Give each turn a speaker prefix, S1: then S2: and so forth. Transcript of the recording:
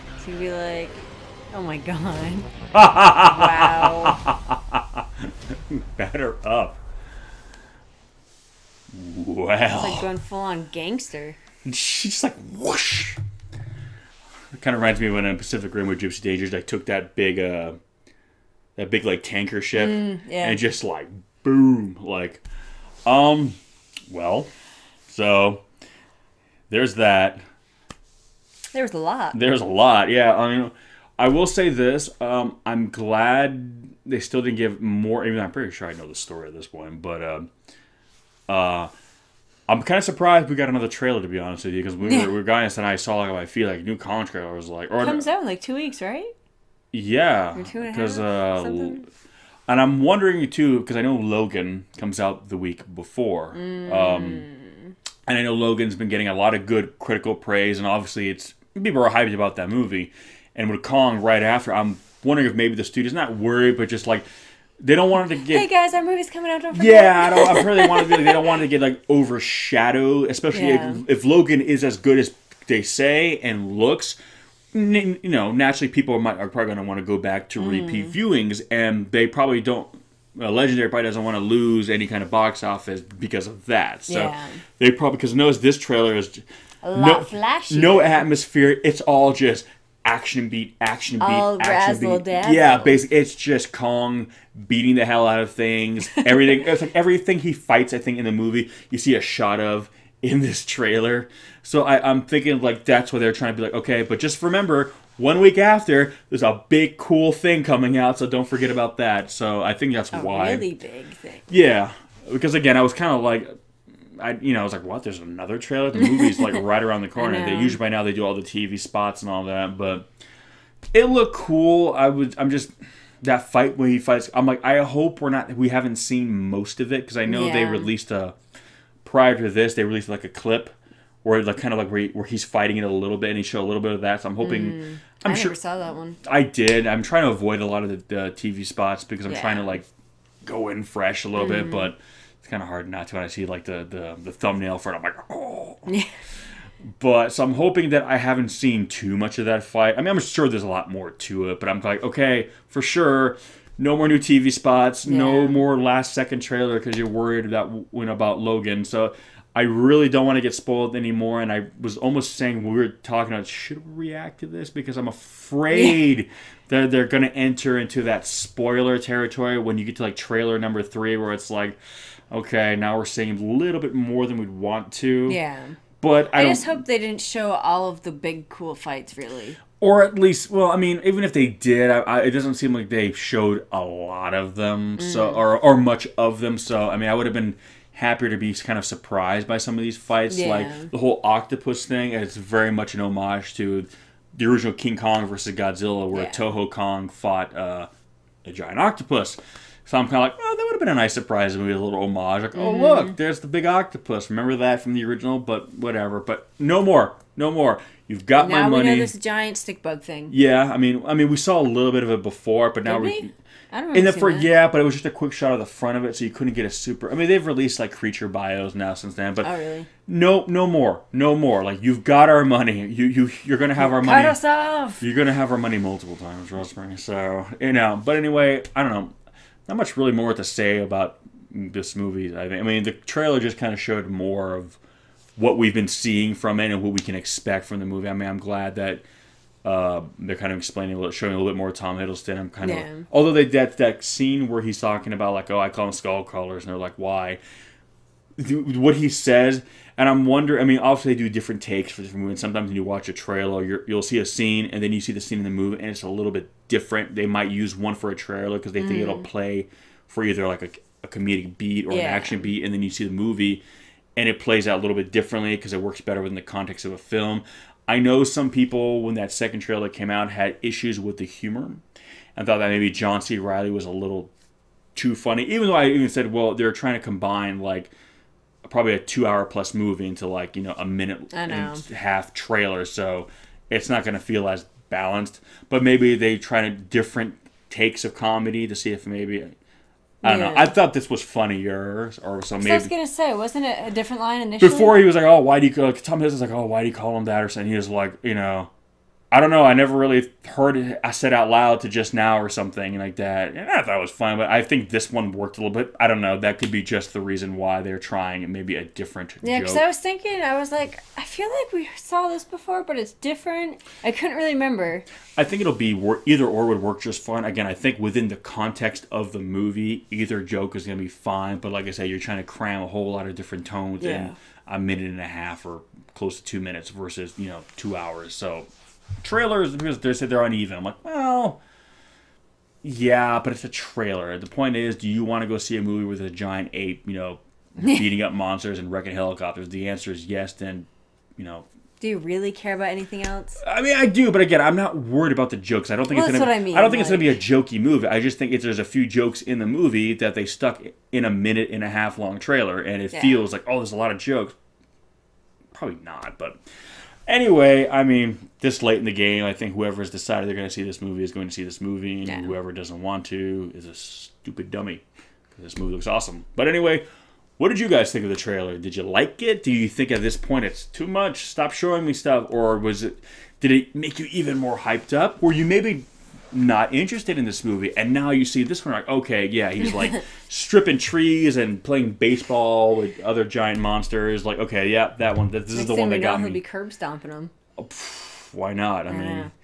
S1: She'd be like, oh my god. wow.
S2: Batter up.
S1: It's
S2: Wow.
S1: like going full on gangster.
S2: She's just like whoosh. It kind of reminds me of when in Pacific Rim with Gipsy Dangers, I took that big, uh, that big like tanker ship,
S1: yeah.
S2: and just like boom, like, um, well, so there's that.
S1: There's a lot.
S2: There's a lot, yeah. I mean, I will say this: um, I'm glad they still didn't give more. Even though I'm pretty sure I know the story at this point, but um, uh, I'm kind of surprised we got another trailer. To be honest with you, because we were, we were guys and I saw like my feed like new Kong trailer was like, or
S1: Comes out in like two weeks, right?
S2: yeah, because uh,
S1: something?
S2: and I'm wondering too because I know Logan comes out the week before.
S1: Mm.
S2: Um, and I know Logan's been getting a lot of good critical praise, and obviously it's people are hyped about that movie. And with Kong right after, I'm wondering if maybe the studio's not worried, but just like they don't want it to get.
S1: Hey guys, our movie's coming out. Don't forget.
S2: yeah, I don't. I've heard they want to. Be, they don't want it to get like overshadowed, especially
S1: Yeah.
S2: if, if Logan is as good as they say and looks. n- You know, naturally, people might are probably going to want to go back to repeat
S1: Mm.
S2: viewings, and they probably don't. Uh, Legendary probably doesn't want to lose any kind of box office because of that. So
S1: Yeah.
S2: they probably because notice this trailer is
S1: A lot flashy.
S2: no atmosphere. It's all just action beat, action beat,
S1: All
S2: action
S1: razzle
S2: beat.
S1: dazzle.
S2: Yeah, basically, it's just Kong beating the hell out of things. Everything, it's like everything he fights. I think in the movie, you see a shot of in this trailer. So I, I'm thinking like that's what they're trying to be like. Okay, but just remember. One week after, there's a big cool thing coming out, so don't forget about that. So I think that's
S1: A
S2: why.
S1: really big thing.
S2: Yeah, because again, I was kind of like, I you know I was like, what? There's another trailer. The movie's like right around the corner. They usually by now they do all the TV spots and all that, but it looked cool. I would. I'm just. that fight when he fights. I'm like, I hope we're not. We haven't seen most of it because I know they released a prior to this. They released like a clip where like kind of like where, he, where he's fighting it a little bit and he showed a little bit of that. So I'm hoping. Mm. I'm
S1: I
S2: sure
S1: never saw that one.
S2: I did. I'm trying to avoid a lot of the, the TV spots because I'm
S1: Yeah.
S2: trying to like go in fresh a little bit, mm-hmm. but it's kind of hard not to when I see like the the, the thumbnail for it. I'm like, oh.
S1: Yeah.
S2: But so I'm hoping that I haven't seen too much of that fight. I mean, I'm sure there's a lot more to it, but I'm like, okay, for sure, no more new TV spots, no more last second trailer because you're worried about when about Logan. So I really don't want to get spoiled anymore. And I was almost saying we were talking about should we react to this because I'm afraid that they're going to enter into that spoiler territory when you get to like trailer number three where it's like. Okay, now we're seeing a little bit more than we'd want to.
S1: Yeah.
S2: But I,
S1: I, just hope they didn't show all of the big cool fights. Really.
S2: or at least well i mean even if they did I, I, it doesn't seem like they showed a lot of them so or, or much of them so i mean i would have been happier to be kind of surprised by some of these fights
S1: Yeah.
S2: like the whole octopus thing it's very much an homage to the original king kong versus godzilla where
S1: Yeah.
S2: toho kong fought uh, a giant octopus so i'm kind of like have been a nice surprise maybe a little homage like oh
S1: Mm-hmm.
S2: look there's the big octopus remember that from the original but whatever but no more no more you've got my money.
S1: Now we know this giant stick bug thing.
S2: yeah, I mean, I mean, we saw a little bit of it before, but now
S1: Did
S2: we.
S1: we? I don't
S2: In the for yeah, but it was just a quick shot of the front of it, so you couldn't get a super. I mean, they've released like creature bios now since then, but
S1: Oh really?
S2: no, no more, no more. Like you've got our money. You you you're gonna have our
S1: Cut
S2: money.
S1: us off.
S2: You're gonna have our money multiple times, Rosemary. So you know, but anyway, I don't know. Not much really more to say about this movie. I think. I mean, the trailer just kind of showed more of what we've been seeing from it and what we can expect from the movie. I mean, I'm glad that uh, they're kind of explaining a little, showing a little bit more Tom Hiddleston. I'm kind
S1: Yeah.
S2: of, although they that that scene where he's talking about like, oh, I call them skull crawlers, and they're like, why? What he says, and I'm wondering. I mean, obviously they do different takes for different movies. Sometimes when you watch a trailer, you're, you'll see a scene, and then you see the scene in the movie, and it's a little bit different. They might use one for a trailer because they think it'll mm. play for either like a, a comedic beat or an action beat, and then you see the movie, and it plays out a little bit differently because it works better within the context of a film. I know some people when that second trailer came out had issues with the humor and thought that maybe John C. Reilly was a little too funny. Even though I even said, well, they're trying to combine like probably a two hour plus movie into like you know a minute
S1: know.
S2: and a half trailer, so it's not going to feel as balanced. But maybe they try to different takes of comedy to see if maybe. I don't know. I thought this was funnier, or so
S1: So I was gonna say, wasn't it a different line initially?
S2: Before he was like, "Oh, why do you call?" Tom Hiddleston's like, "Oh, why do you call him that?" Or something. He was like, you know, I don't know. I never really heard it. I said out loud to just now or something like that. And I thought it was fun, but I think this one worked a little bit. I don't know. That could be just the reason why they're trying maybe a different
S1: Yeah, because I was thinking, I was like, I feel like we saw this before, but it's different. I couldn't really remember.
S2: I think it'll be either or would work just fine. Again, I think within the context of the movie, either joke is going to be fine. But like I said, you're trying to cram a whole lot of different tones
S1: Yeah.
S2: in a minute and a half or close to two minutes versus you know two hours. So trailers because they said they're uneven. I'm like, well, yeah, but it's a trailer. The point is, do you want to go see a movie with a giant ape, you know, beating up monsters and wrecking helicopters? The answer is yes. Then, you know,
S1: Do you really care about anything else?
S2: I mean, I do, but again, I'm not worried about the jokes. I don't think
S1: Well,
S2: it's gonna.
S1: what I mean, I,
S2: don't think it's gonna be a jokey movie. I just think it's, there's a few jokes in the movie that they stuck in a minute and a half long trailer, and it
S1: Yeah.
S2: feels like oh, there's a lot of jokes. Probably not, but anyway, I mean, this late in the game, I think whoever has decided they're gonna see this movie is going to see this movie, and
S1: Yeah.
S2: whoever doesn't want to is a stupid dummy because this movie looks awesome. But anyway. What did you guys think of the trailer? Did you like it? Do you think at this point it's too much? Stop showing me stuff, or was it? Did it make you even more hyped up? Were you maybe not interested in this movie, and now you see this one like, okay, yeah, he's like stripping trees and playing baseball with other giant monsters. Like, okay, yeah, that one. This is the one that
S1: know,
S2: got
S1: he'll
S2: me.
S1: be curb stomping them.
S2: Why not? I mean,
S1: Yeah.